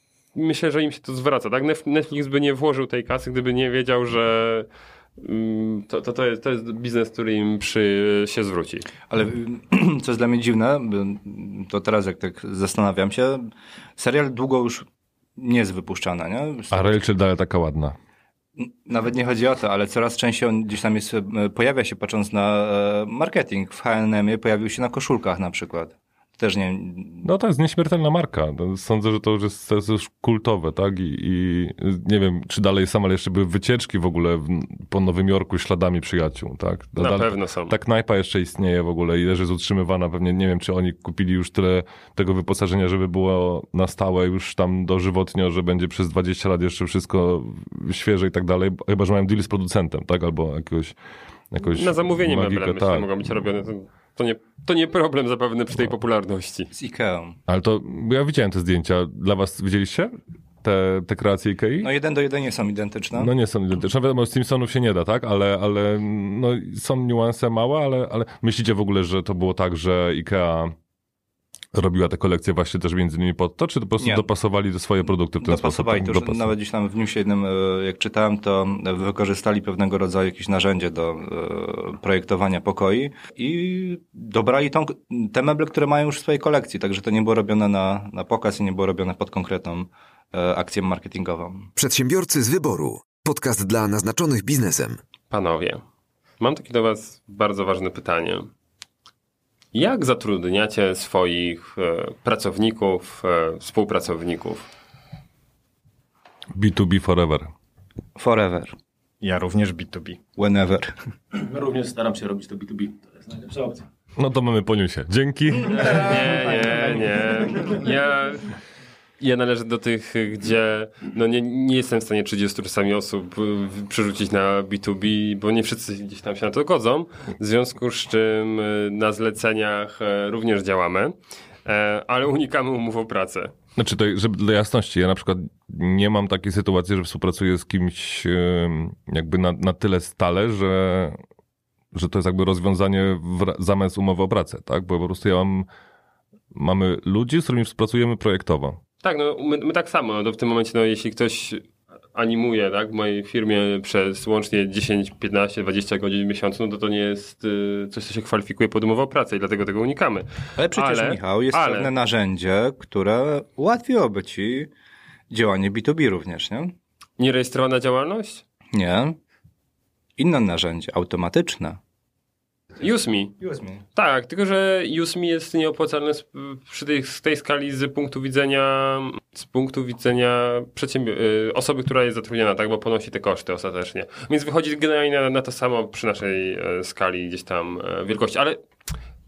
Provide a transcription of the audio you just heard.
myślę, że im się to zwraca, tak? Netflix by nie włożył tej kasy, gdyby nie wiedział, że mm, to, to, to, jest, to jest biznes, który im przy, się zwróci. Ale co jest dla mnie dziwne, to teraz jak tak zastanawiam się, serial długo już nie jest wypuszczana, nie? A Rachel dalej taka ładna. Nawet nie chodzi o to, ale coraz częściej on gdzieś tam jest, e, pojawia się patrząc na e, marketing. W H&M pojawił się na koszulkach na przykład też nie... No to jest nieśmiertelna marka. Sądzę, że to już jest, to jest już kultowe, tak? I, I, nie wiem, czy dalej są, ale jeszcze były wycieczki w ogóle w, po Nowym Jorku śladami przyjaciół, tak? Na pewno są. Ta knajpa jeszcze istnieje w ogóle i leży jest utrzymywana. Pewnie nie wiem, czy oni kupili już tyle tego wyposażenia, żeby było na stałe już tam dożywotnio, że będzie przez 20 lat jeszcze wszystko świeże i tak dalej. Chyba, że mają deal z producentem, tak? Albo jakiegoś... jakąś na zamówienie meble, tak. mogą być robione. To nie, to nie problem zapewne przy tej popularności. Z Ikea. Ale to, bo ja widziałem te zdjęcia. Dla was widzieliście? Te, te kreacje Ikei? No jeden do jeden nie są identyczne. No nie są identyczne. Wiadomo, z Simpsonów się nie da, tak? Ale, ale no, są niuanse małe, ale, ale myślicie w ogóle, że to było tak, że Ikea robiła te kolekcje właśnie też między innymi pod to, czy to po prostu Nie. dopasowali do swoje produkty w ten dopasowali sposób? Dopasowali, to nawet gdzieś tam w newsie jednym, e, jak czytałem, to wykorzystali pewnego rodzaju jakieś narzędzie do e, projektowania pokoi i dobrali tą, te meble, które mają już w swojej kolekcji, także to nie było robione na, na pokaz i nie było robione pod konkretną e, akcję marketingową. Przedsiębiorcy z wyboru. Podcast dla naznaczonych biznesem. Panowie, mam takie do was bardzo ważne pytanie. Jak zatrudniacie swoich e, pracowników, e, współpracowników? B2B forever. Forever. Ja również B2B. Whenever. Również staram się robić to B2B. To jest najlepsza opcja. No to mamy po newsie. Dzięki. Nie, nie, nie. Ja Ja należę do tych, gdzie no nie, nie jestem w stanie 30 czasami osób y, przerzucić na B2B, bo nie wszyscy gdzieś tam się na to godzą. W związku z czym y, na zleceniach y, również działamy, e, ale unikamy umów o pracę. Znaczy, to, żeby dla jasności, ja na przykład nie mam takiej sytuacji, że współpracuję z kimś jakby na, na tyle stale, że, że to jest jakby rozwiązanie w, zamiast umowy o pracę, tak? Bo po prostu ja mam, mamy ludzi, z którymi współpracujemy projektowo. Tak, no my, my tak samo. No, w tym momencie, no, jeśli ktoś animuje tak, w mojej firmie przez łącznie 10, 15, 20 godzin w miesiącu, no to to nie jest y, coś, co się kwalifikuje pod umowę o pracę i dlatego tego unikamy. Ale przecież, Ale- Michał, jest ale- pewne narzędzie, które ułatwiłoby ci działanie B2B również, nie? Nierejestrowana działalność? Nie. Inne narzędzie, automatyczne. UseMe. Tak, tylko że UseMe jest nieopłacalne z, przy tej, z tej skali z punktu widzenia z punktu widzenia przedsiębior- y, osoby, która jest zatrudniona, tak, bo ponosi te koszty ostatecznie. Więc wychodzi generalnie na, na to samo przy naszej e, skali gdzieś tam e, wielkości, ale